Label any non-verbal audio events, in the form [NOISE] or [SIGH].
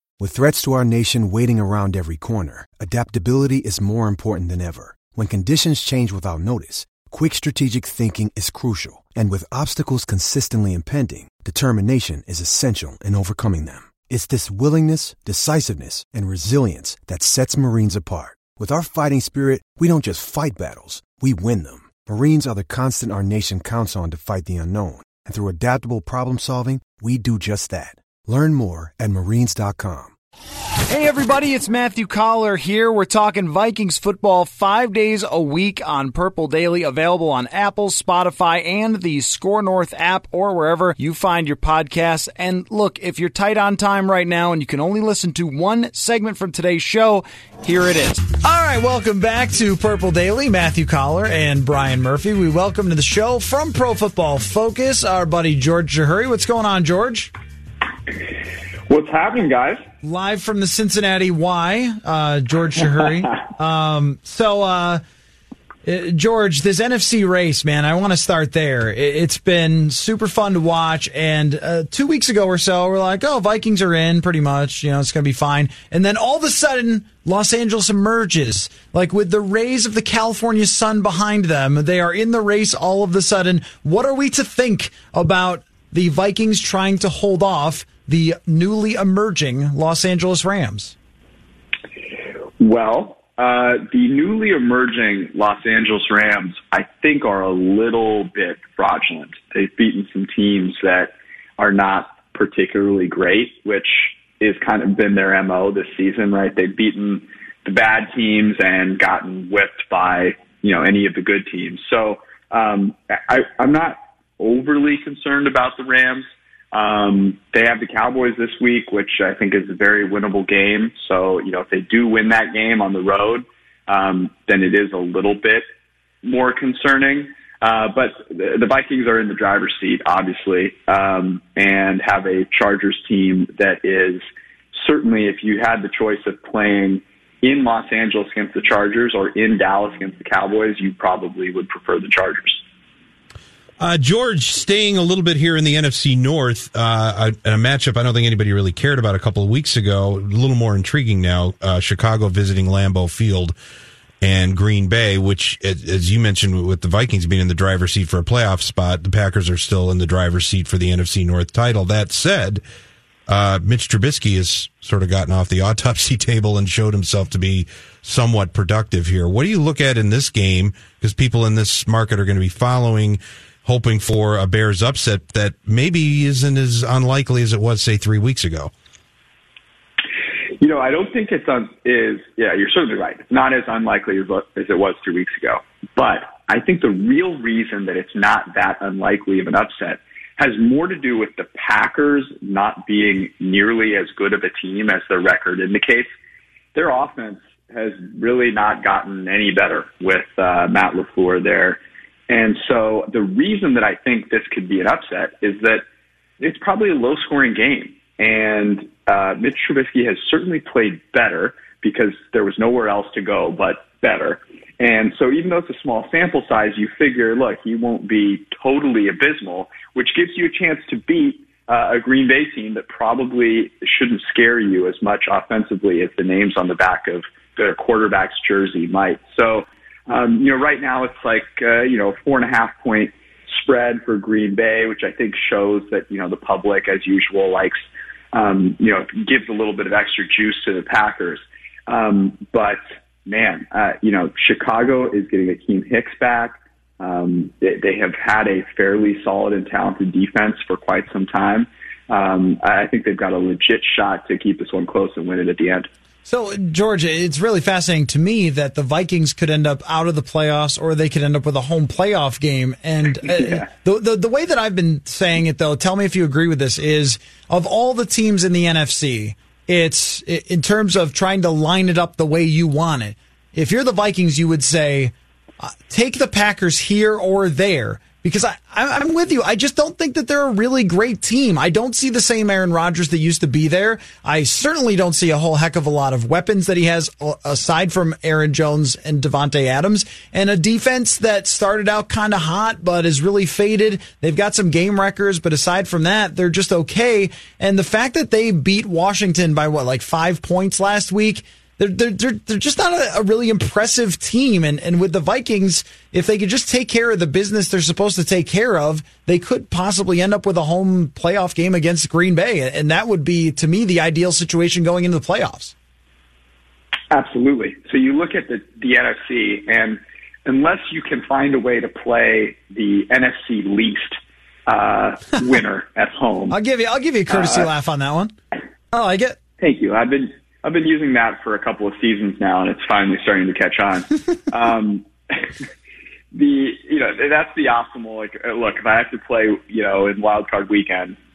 With threats to our nation waiting around every corner, adaptability is more important than ever. When conditions change without notice, quick strategic thinking is crucial. And with obstacles consistently impending, determination is essential in overcoming them. It's this willingness, decisiveness, and resilience that sets Marines apart. With our fighting spirit, we don't just fight battles, we win them. Marines are the constant our nation counts on to fight the unknown. And through adaptable problem solving, we do just that. Learn more at marines.com. Hey everybody, it's Matthew Coller here. We're talking Vikings football five days a week on Purple Daily, available on Apple, Spotify, and the SKOR North app or wherever you find your podcasts. And look, if you're tight on time right now and you can only listen to one segment from today's show, here it is. All right, welcome back to Purple Daily. Matthew Coller and Brian Murphy. We welcome to the show from Pro Football Focus, our buddy George Chahrouri. What's going on, George? What's happening, guys? Live from the Cincinnati Y, uh, George Chahrouri. [LAUGHS] um, so, uh, uh, George, this NFC race, man, I want to start there. It's been super fun to watch. And uh, two weeks ago or so, we're like, oh, Vikings are in pretty much. You know, it's going to be fine. And then all of a sudden, Los Angeles emerges. Like with the rays of the California sun behind them, they are in the race all of a sudden. What are we to think about the Vikings trying to hold off the newly emerging Los Angeles Rams? Well, uh, the newly emerging Los Angeles Rams, I think, are a little bit fraudulent. They've beaten some teams that are not particularly great, which is kind of been their MO this season, right? They've beaten the bad teams and gotten whipped by, you know, any of the good teams. So, um, I, I'm not overly concerned about the Rams. Um, they have the Cowboys this week, which I think is a very winnable game. So, you know, if they do win that game on the road, um, then it is a little bit more concerning. Uh, but the, the Vikings are in the driver's seat, obviously, um, and have a Chargers team that is certainly, if you had the choice of playing in Los Angeles against the Chargers or in Dallas against the Cowboys, you probably would prefer the Chargers. Uh, George, staying a little bit here in the NFC North, uh, a, a, matchup I don't think anybody really cared about a couple of weeks ago. A little more intriguing now. Uh, Chicago visiting Lambeau Field and Green Bay, which, as you mentioned, with the Vikings being in the driver's seat for a playoff spot, the Packers are still in the driver's seat for the NFC North title. That said, uh, Mitch Trubisky has sort of gotten off the [LAUGHS] autopsy table and showed himself to be somewhat productive here. What do you look at in this game? Because people in this market are going to be following hoping for a Bears upset that maybe isn't as unlikely as it was, say, three weeks ago? You know, I don't think it's un- is yeah. You're certainly right. It's not as unlikely as, as it was two weeks ago. But I think the real reason that it's not that unlikely of an upset has more to do with the Packers not being nearly as good of a team as their record indicates. Their offense has really not gotten any better with uh, Matt LaFleur there. And so the reason that I think this could be an upset is that it's probably a low scoring game. And uh, Mitch Trubisky has certainly played better because there was nowhere else to go but better. And so even though it's a small sample size, you figure, look, he won't be totally abysmal, which gives you a chance to beat uh, a Green Bay team that probably shouldn't scare you as much offensively as the names on the back of their quarterback's jersey might. So um, you know, right now it's like, uh, you know, four and a half point spread for Green Bay, which I think shows that, you know, the public, as usual, likes, um, you know, gives a little bit of extra juice to the Packers. Um, but man, uh, you know, Chicago is getting Akiem Hicks back. Um, they, they have had a fairly solid and talented defense for quite some time. Um, I think they've got a legit shot to keep this one close and win it at the end. So, George, it's really fascinating to me that the Vikings could end up out of the playoffs or they could end up with a home playoff game. And uh, [LAUGHS] yeah. the, the, the way that I've been saying it, though, tell me if you agree with this, is of all the teams in the NFC, It's in terms of trying to line it up the way you want it. If you're the Vikings, you would say, uh, take the Packers here or there because I, I'm with you. I just don't think that they're a really great team. I don't see the same Aaron Rodgers that used to be there. I certainly don't see a whole heck of a lot of weapons that he has uh, aside from Aaron Jones and Davante Adams and a defense that started out kind of hot but is really faded. They've got some game records, but aside from that, they're just okay. And the fact that they beat Washington by what, like five points last week, they're, they're, they're, they're just not a, a, really impressive team. And, and with the Vikings, if they could just take care of the business they're supposed to take care of, they could possibly end up with a home playoff game against Green Bay. And that would be, to me, the ideal situation going into the playoffs. Absolutely. So you look at the, the NFC, and unless you can find a way to play the NFC least uh, [LAUGHS] winner at home, I'll give you I'll give you a courtesy uh, laugh on that one. I like it. Thank you. I've been I've been using that for a couple of seasons now, and it's finally starting to catch on. [LAUGHS] um, [LAUGHS] the you know that's the optimal. Like, uh, look, if I have to play, you know, in wild card weekend,